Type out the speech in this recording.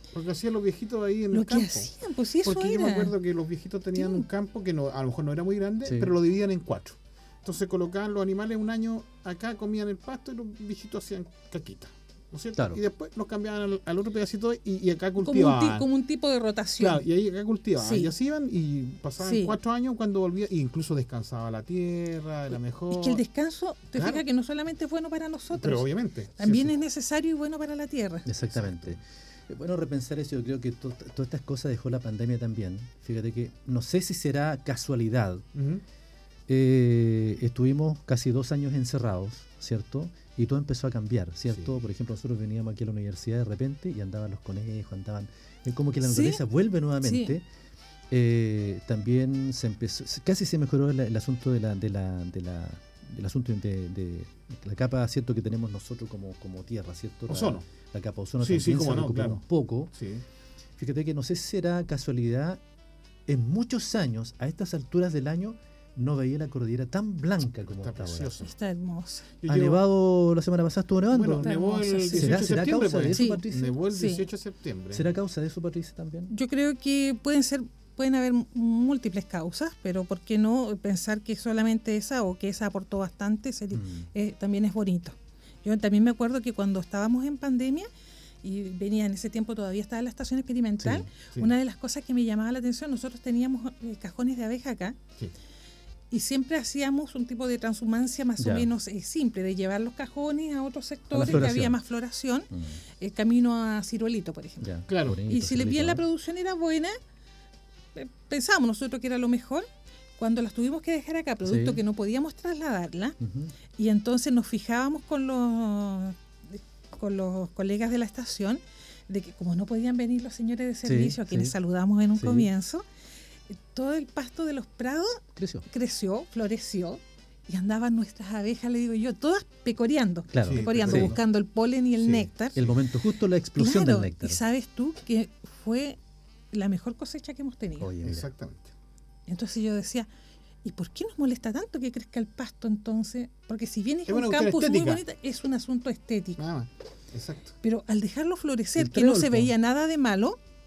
Porque hacían los viejitos ahí en Lo el que campo. hacían, pues sí, eso Porque yo era. me acuerdo que los viejitos tenían Sí. un campo que no, a lo mejor no era muy grande, Sí. pero lo dividían en cuatro. Entonces colocaban los animales un año acá, comían el pasto y los viejitos hacían caquita. ¿No es cierto? Claro. Y después los cambiaban al, al otro pedacito y, y acá como, un ti- cultivaban. como un tipo de rotación. Claro, y ahí acá cultivaban. Sí. Y así iban y pasaban Sí. cuatro años cuando volvía, e incluso descansaba la tierra, era mejor. Es que el descanso, te Claro. fijas que no solamente es bueno para pero nosotros, obviamente. sí, también sí. es necesario y bueno para la tierra. Exactamente. Eh, Bueno, repensar eso, yo creo que to- todas estas cosas dejó la pandemia también. Fíjate que no sé si será casualidad. Ujú. eh, estuvimos casi dos años encerrados, ¿cierto? Y todo empezó a cambiar, ¿cierto? Sí. Por ejemplo, nosotros veníamos aquí a la universidad de repente y andaban los conejos, andaban... Es como que la Sí. naturaleza vuelve nuevamente. Eh, también se empezó, se- casi se mejoró el, el asunto de la, de la, de la, del asunto de, de la capa, ¿cierto? Que tenemos nosotros como, como tierra, ¿cierto? La- Ozono. la capa ozono Sí, también sí, cómo se no, recuperó claro. un poco. Sí. Fíjate que no sé si será casualidad, en muchos años, a estas alturas del año, no veía la cordillera tan blanca como Está está ahora. precioso. Está hermoso. Yo Ha llevo- nevado la semana pasada, estuvo nevando. Bueno, nevó el Hermoso, sí. 18 ¿Será, de será septiembre. causa de pues. eso, Sí. Patricia? Nevó el Sí. 18 de septiembre. ¿Será causa de eso, Patricia, también? Yo creo que pueden ser pueden haber múltiples causas, pero ¿por qué no pensar que solamente esa o que esa aportó bastante sería- Mm. eh, también es bonito? Yo también me acuerdo que cuando estábamos en pandemia y venía en ese tiempo todavía estaba la estación experimental, Sí. una de las cosas que me llamaba la atención, nosotros teníamos eh, cajones de abeja acá Sí. y siempre hacíamos un tipo de transhumancia más Ya. o menos eh, simple, de llevar los cajones a otros sectores que floración. había más floración, Mm, el camino a Ciruelito, por ejemplo. ya, Claro. bonito, Y si le- bonito, bien la ¿eh? producción era buena, eh, pensábamos nosotros que era lo mejor. Cuando las tuvimos que dejar acá, producto Sí. que no podíamos trasladarla, Ujú. y entonces nos fijábamos con los, con los colegas de la estación, de que como no podían venir los señores de Sí, servicio, a quienes sí. saludamos en un Sí. comienzo, eh, todo el pasto de los prados Creció. creció, floreció, y andaban nuestras abejas, le digo yo, todas pecoreando, Claro. Sí, pecoreando, sí. buscando el polen y el Sí. néctar. El momento justo, la explosión Claro, del néctar. Y sabes tú que fue la mejor cosecha que hemos tenido. Oye, mira. Exactamente. Entonces yo decía, ¿y por qué nos molesta tanto que crezca el pasto entonces? Porque si bien es, Es una un cuestión campus muy estética. bonito, es un asunto estético. Nada más. Exacto. Pero al dejarlo florecer, El que no se trébol, po. veía nada de malo,